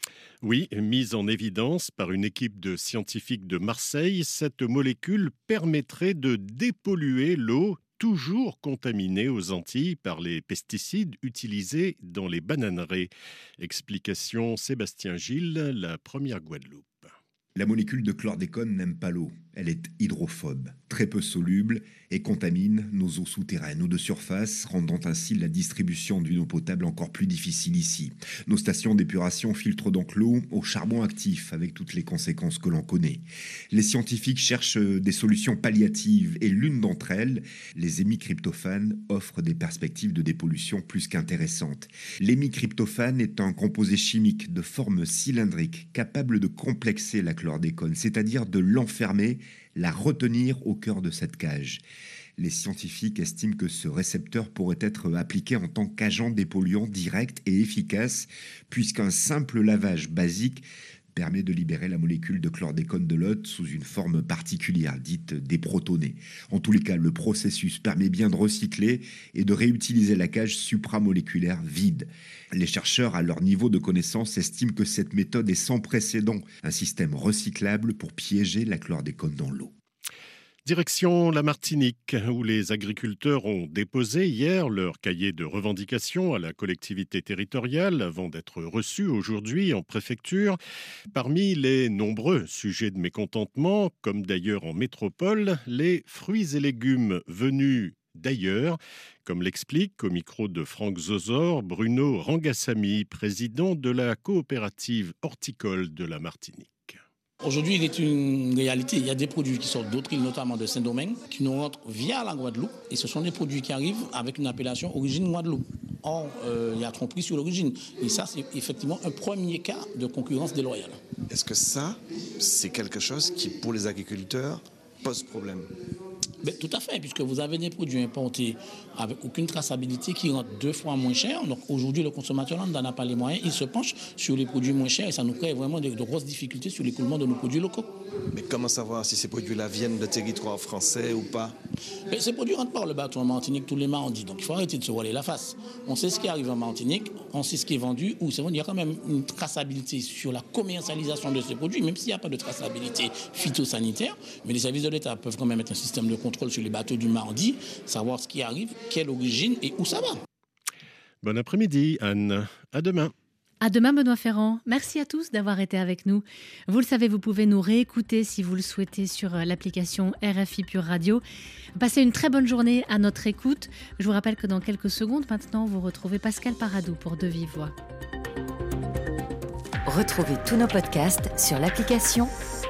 Oui, mise en évidence par une équipe de scientifiques de Marseille, cette molécule permettrait de dépolluer l'eau toujours contaminée aux Antilles par les pesticides utilisés dans les bananeraies. Explication Sébastien Gilles, la première Guadeloupe. La molécule de chlordécone n'aime pas l'eau. Elle est hydrophobe, très peu soluble et contamine nos eaux souterraines ou de surface, rendant ainsi la distribution d'une eau potable encore plus difficile ici. Nos stations d'épuration filtrent donc l'eau au charbon actif avec toutes les conséquences que l'on connaît. Les scientifiques cherchent des solutions palliatives et l'une d'entre elles, les hémicryptophanes, offre des perspectives de dépollution plus qu'intéressantes. L'hémicryptophane est un composé chimique de forme cylindrique capable de complexer la c'est-à-dire de l'enfermer la retenir au cœur de cette cage. Les scientifiques estiment que ce récepteur pourrait être appliqué en tant qu'agent dépolluant direct et efficace, puisqu'un simple lavage basique permet de libérer la molécule de chlordécone de l'hôte sous une forme particulière, dite déprotonée. En tous les cas, le processus permet bien de recycler et de réutiliser la cage supramoléculaire vide. Les chercheurs, à leur niveau de connaissance, estiment que cette méthode est sans précédent, un système recyclable pour piéger la chlordécone dans l'eau. Direction la Martinique, où les agriculteurs ont déposé hier leur cahier de revendications à la collectivité territoriale avant d'être reçus aujourd'hui en préfecture. Parmi les nombreux sujets de mécontentement, comme d'ailleurs en métropole, les fruits et légumes venus d'ailleurs, comme l'explique au micro de Franck Zozor Bruno Rangassami, président de la coopérative horticole de la Martinique. Aujourd'hui, il est une réalité. Il y a des produits qui sortent d'autres îles, notamment de Saint-Domingue, qui nous rentrent via la Guadeloupe. Et ce sont des produits qui arrivent avec une appellation origine Guadeloupe. Or, euh, il y a tromperie sur l'origine. Et ça, c'est effectivement un premier cas de concurrence déloyale. Est-ce que ça, c'est quelque chose qui, pour les agriculteurs, pose problème? Tout à fait, puisque vous avez des produits importés avec aucune traçabilité qui rentrent deux fois moins cher. Donc aujourd'hui, le consommateur n'en a pas les moyens. Il se penche sur les produits moins chers et ça nous crée vraiment de, grosses difficultés sur l'écoulement de nos produits locaux. Mais comment savoir si ces produits-là viennent de territoire français ou pas? Ces produits rentrent par le bateau en Martinique tous les mardis. Donc il faut arrêter de se voiler la face. On sait ce qui arrive en Martinique, on sait ce qui est vendu. Ou c'est vrai, il y a quand même une traçabilité sur la commercialisation de ces produits, même s'il n'y a pas de traçabilité phytosanitaire. Mais les services de l'État peuvent quand même mettre un système de contrôle sur les bateaux du mardi, savoir ce qui arrive, quelle origine et où ça va. Bon après-midi, Anne. À demain. À demain, Benoît Ferrand. Merci à tous d'avoir été avec nous. Vous le savez, vous pouvez nous réécouter si vous le souhaitez sur l'application RFI Pure Radio. Passez une très bonne journée à notre écoute. Je vous rappelle que dans quelques secondes maintenant, vous retrouvez Pascal Paradou pour De Vive Voix. Retrouvez tous nos podcasts sur l'application